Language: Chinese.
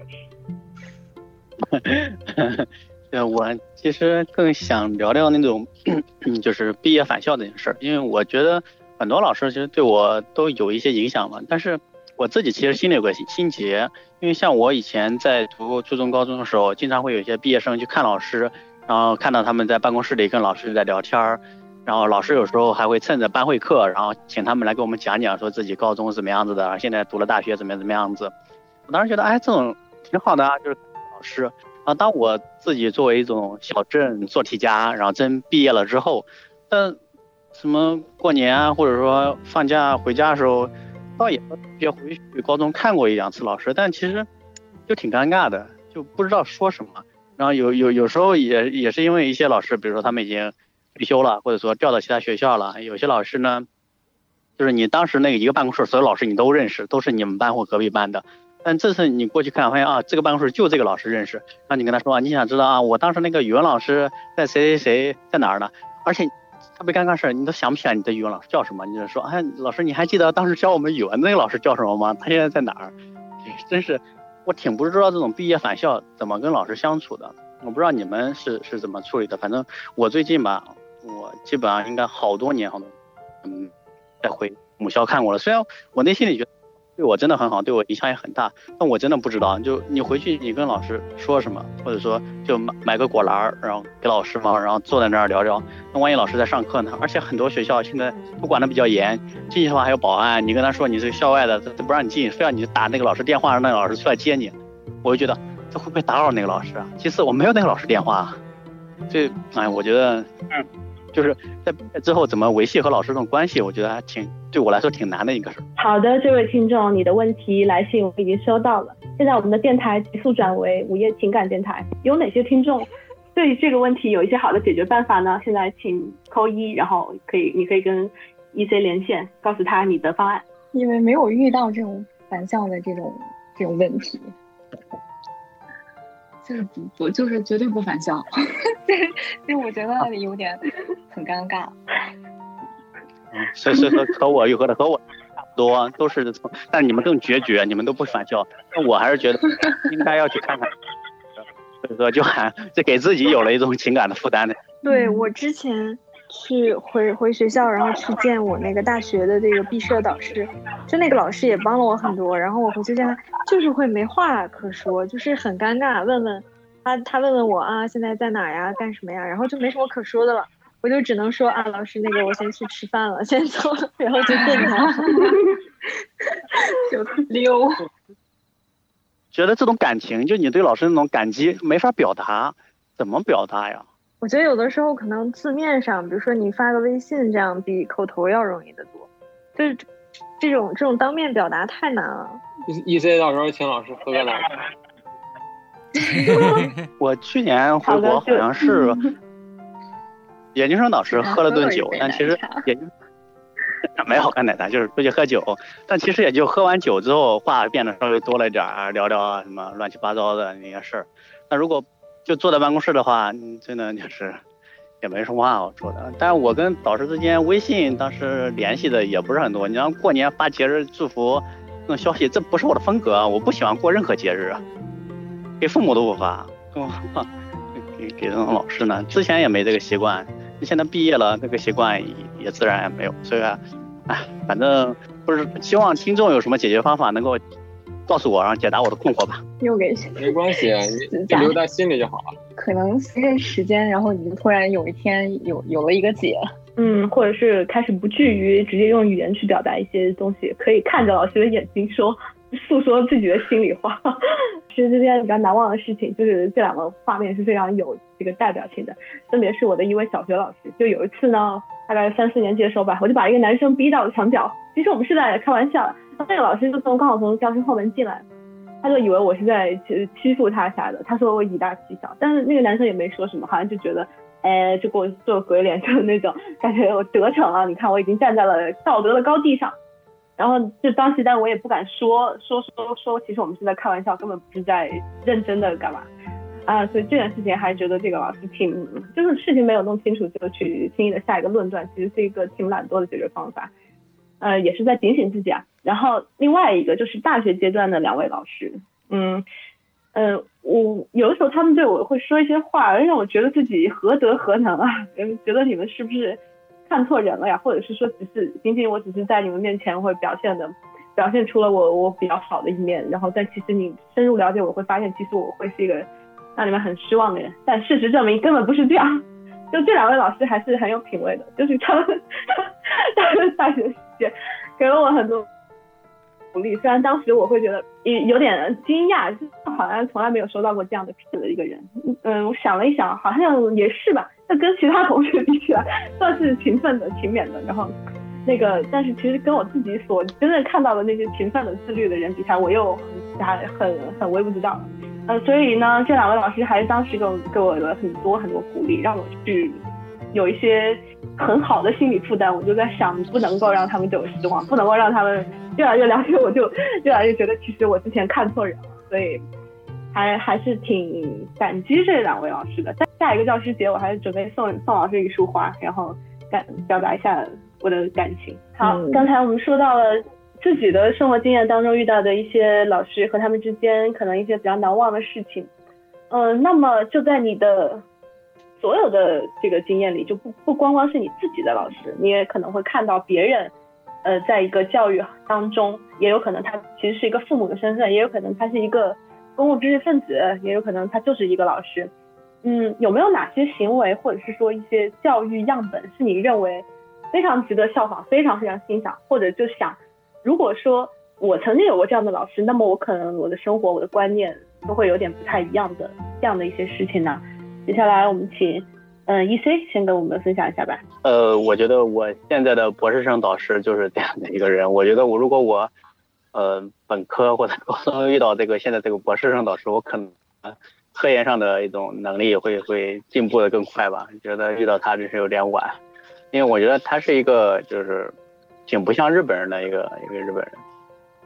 对，我其实更想聊聊那种，就是毕业返校这件事儿，因为我觉得很多老师其实对我都有一些影响嘛。但是我自己其实心里有个心结，因为像我以前在读初中、高中的时候，经常会有一些毕业生去看老师，然后看到他们在办公室里跟老师在聊天儿，然后老师有时候还会趁着班会课，然后请他们来给我们讲讲，说自己高中怎么样子的，现在读了大学怎么样怎么样子。我当时觉得，哎，这种挺好的啊，就是老师。啊，当我自己作为一种小镇做题家，然后真毕业了之后，但什么过年啊，或者说放假回家的时候，倒也也回去高中看过一两次老师，但其实就挺尴尬的，就不知道说什么。然后有有有时候也也是因为一些老师，比如说他们已经退休了，或者说调到其他学校了，有些老师呢，就是你当时那个一个办公室所有老师你都认识，都是你们班或隔壁班的。但这次你过去看，发现啊，这个办公室就这个老师认识。那你跟他说，你想知道啊，我当时那个语文老师在谁谁谁在哪儿呢？而且特别尴尬事儿，你都想不起来你的语文老师叫什么。你就说，哎，老师，你还记得当时教我们语文那个老师叫什么吗？他现在在哪儿？真是，我挺不知道这种毕业返校怎么跟老师相处的。我不知道你们是是怎么处理的。反正我最近吧，我基本上应该好多年好多，嗯，在回母校看过了。虽然我内心里觉得。对我真的很好，对我影响也很大。但我真的不知道，就你回去，你跟老师说什么，或者说就买买个果篮儿，然后给老师嘛，然后坐在那儿聊聊。那万一老师在上课呢？而且很多学校现在都管的比较严，进去的话还有保安。你跟他说你是校外的，他他不让你进，非要你打那个老师电话，让那个老师出来接你。我就觉得这会不会打扰那个老师啊？其次我没有那个老师电话，这哎，我觉得嗯。就是在之后怎么维系和老师这种关系，我觉得还挺对我来说挺难的一个事儿。好的，这位听众，你的问题来信我已经收到了。现在我们的电台急速转为午夜情感电台，有哪些听众对这个问题有一些好的解决办法呢？现在请扣一，然后可以你可以跟 E C 连线，告诉他你的方案。因为没有遇到这种反向的这种这种问题。就是不不就是绝对不返校，因为我觉得有点很尴尬。嗯，所以说和我有和的和我差不多，都是从，但你们更决绝，你们都不返校，那我还是觉得应该要去看看。所以说就还就给自己有了一种情感的负担的。对我之前。去回回学校，然后去见我那个大学的这个毕设导师，就那个老师也帮了我很多。然后我回去见他，就是会没话可说，就是很尴尬。问问他，他问问我啊，现在在哪呀，干什么呀？然后就没什么可说的了，我就只能说啊，老师，那个我先去吃饭了，先走，然后就变他，就溜。觉得这种感情，就你对老师那种感激，没法表达，怎么表达呀？我觉得有的时候可能字面上，比如说你发个微信，这样比口头要容易得多。就是这种这种当面表达太难了。E C 到时候请老师喝个奶茶。我去年回国好像是研究生导师喝了顿酒，但其实也没有喝奶茶，就是出去喝酒。但其实也就喝完酒之后，话变得稍微多了一点儿，聊聊什么乱七八糟的那些事儿。那如果就坐在办公室的话，真的就是也没什么话好说的。但是我跟导师之间微信当时联系的也不是很多。你像过年发节日祝福那种消息，这不是我的风格，我不喜欢过任何节日，给父母都不发，给给这种老师呢。之前也没这个习惯，现在毕业了，这个习惯也自然也没有。所以，哎，反正不是希望听众有什么解决方法能够。告诉我，然后解答我的困惑吧。又给没关系，你留在心里就好了。可能随着时间，然后你就突然有一天有有了一个解，嗯，或者是开始不至于直接用语言去表达一些东西，可以看着老师的眼睛说，诉说自己的心里话。其实这件比较难忘的事情，就是这两个画面是非常有这个代表性的，分别是我的一位小学老师。就有一次呢，大概三四年级的时候吧，我就把一个男生逼到了墙角。其实我们是在开玩笑。那个老师就从刚好从教室后门进来，他就以为我是在欺负他啥的。他说我以大欺小，但是那个男生也没说什么，好像就觉得，哎，就给我做鬼脸，就那种感觉我得逞了。你看我已经站在了道德的高地上。然后就当时，但我也不敢说说说说，其实我们是在开玩笑，根本不是在认真的干嘛。啊，所以这件事情还觉得这个老师挺，就是事情没有弄清楚就去轻易的下一个论断，其实是一个挺懒惰的解决方法。呃，也是在警醒自己啊。然后另外一个就是大学阶段的两位老师，嗯嗯，我有的时候他们对我会说一些话，让我觉得自己何德何能啊？觉得你们是不是看错人了呀？或者是说只是仅仅我只是在你们面前会表现的，表现出了我我比较好的一面，然后但其实你深入了解我会发现，其实我会是一个让你们很失望的人。但事实证明根本不是这样。就这两位老师还是很有品位的，就是他们 他们大学时间给了我很多鼓励，虽然当时我会觉得有有点惊讶，就好像从来没有收到过这样的评的一个人。嗯，我想了一想，好像也是吧。那跟其他同学比起来，算是勤奋的、勤勉的。然后那个，但是其实跟我自己所真正看到的那些勤奋的、自律的人比起来，我又还很很微不足道。呃，所以呢，这两位老师还是当时给我给我了很多很多鼓励，让我去有一些很好的心理负担。我就在想，不能够让他们对我失望，不能够让他们越来越了解我，就越来越觉得其实我之前看错人了。所以还还是挺感激这两位老师的。下下一个教师节，我还是准备送送老师一束花，然后感表达一下我的感情。好，刚才我们说到了。自己的生活经验当中遇到的一些老师和他们之间可能一些比较难忘的事情，嗯，那么就在你的所有的这个经验里，就不不光光是你自己的老师，你也可能会看到别人，呃，在一个教育当中，也有可能他其实是一个父母的身份，也有可能他是一个公共知识分子，也有可能他就是一个老师，嗯，有没有哪些行为或者是说一些教育样本是你认为非常值得效仿，非常非常欣赏，或者就想。如果说我曾经有过这样的老师，那么我可能我的生活、我的观念都会有点不太一样的这样的一些事情呢。接下来我们请嗯 E C 先跟我们分享一下吧。呃，我觉得我现在的博士生导师就是这样的一个人。我觉得我如果我呃本科或者高中遇到这个现在这个博士生导师，我可能科研上的一种能力会会进步的更快吧。觉得遇到他真是有点晚，因为我觉得他是一个就是。挺不像日本人的一个一个日本人，